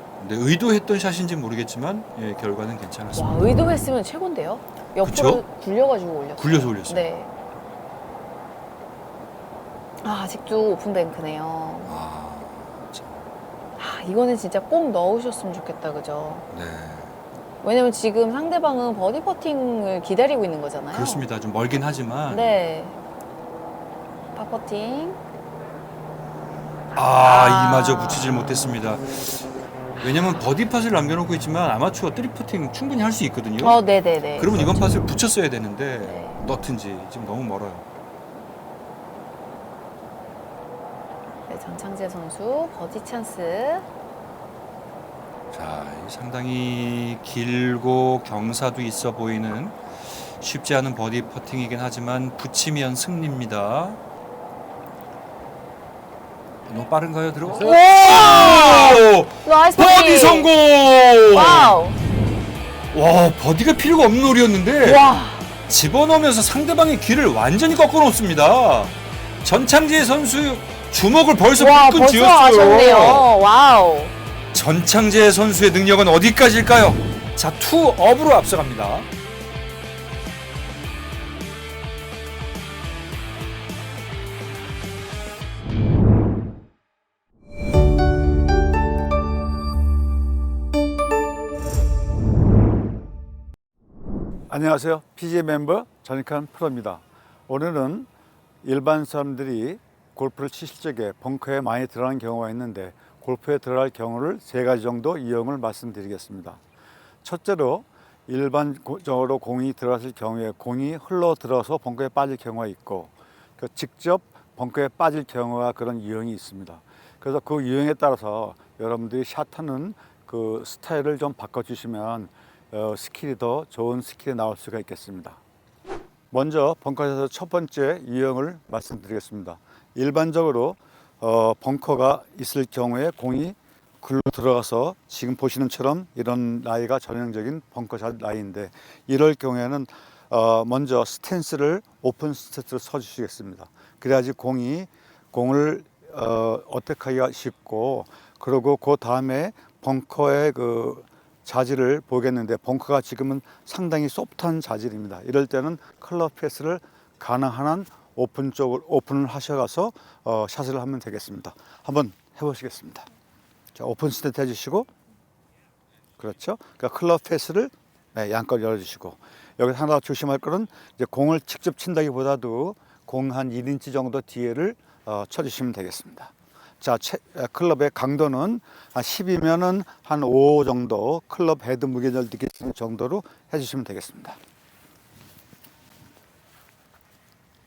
근데 의도했던 샷인지 모르겠지만 예, 결과는 괜찮았습니다. 와, 의도했으면 최고인데요? 옆으로 그쵸? 굴려가지고 올렸어요. 굴려서 올렸어요. 네. 아, 아직도 오픈뱅크네요. 아, 이거는 진짜 꼭 넣으셨으면 좋겠다, 그죠? 네 왜냐면 지금 상대방은 버디 퍼팅을 기다리고 있는 거잖아요. 그렇습니다. 좀 멀긴 하지만 네. 팝퍼팅. 아, 아. 이마저 붙이질 못했습니다. 왜냐면 버디 팟을 남겨놓고 있지만 아마추어 뜨리 퍼팅 충분히 할 수 있거든요. 어, 네네네. 그러면 이번. 팟을 붙였어야 되는데 네. 넣든지 지금 너무 멀어요. 네, 전창재 선수 버디 찬스. 자, 이 상당히 길고 경사도 있어 보이는 쉽지 않은 버디 퍼팅이긴 하지만 붙이면 승리입니다. 너무 빠른가요, 들어? 오! 오! 나이스 버디 성공! 와우. 와, 버디가 필요가 없는 홀이었는데 와. 집어넣으면서 상대방의 길을 완전히 꺾어 놓습니다. 전창재 선수 주먹을 벌써 와, 불끈 벌써 쥐었어요. 아셨네요. 와우. 전창재 선수의 능력은 어디까지일까요? 자, 투업으로 앞서갑니다. 안녕하세요. PGA 멤버 전익한 프로입니다. 오늘은 일반 사람들이 골프를 치실 적에 벙커에 많이 들어가는 경우가 있는데 골프에 들어갈 경우를 세 가지 정도 이용을 말씀드리겠습니다. 첫째로 일반적으로 공이 들어갔을 경우에 공이 흘러 들어서 벙커에 빠질 경우가 있고 그 직접 벙커에 빠질 경우가 그런 유형이 있습니다. 그래서 그 유형에 따라서 여러분들이 샷하는 그 스타일을 좀 바꿔주시면 어, 스킬이 더 좋은 스킬이 나올 수가 있겠습니다. 먼저 벙커에서 첫 번째 유형을 말씀드리겠습니다. 일반적으로 어, 벙커가 있을 경우에 공이 글로 들어가서 지금 보시는 처럼 이런 라이가 전형적인 벙커샷 라이인데 이럴 경우에는 어, 먼저 스탠스를 오픈 스탠스로 서주시겠습니다. 그래야지 공이 공을 어, 어택하기가 쉽고 그리고 그 다음에 벙커의 그 자질을 보겠는데 벙커가 지금은 상당히 소프트한 자질입니다. 이럴 때는 클럽 패스를 가능한 한 오픈 쪽을 오픈을 하셔가서 어, 샷을 하면 되겠습니다. 한번 해보시겠습니다. 자, 오픈 스탠트 해주시고 그렇죠. 그러니까 클럽 패스를 네, 양껏 열어주시고 여기 하나 조심할 거는 이제 공을 직접 친다기보다도 공 한 1인치 정도 뒤에를 어, 쳐주시면 되겠습니다. 자, 채- 에, 클럽의 강도는 한 10이면은 한 5 정도 클럽 헤드 무게를 느낄 수 있는 정도로 해주시면 되겠습니다.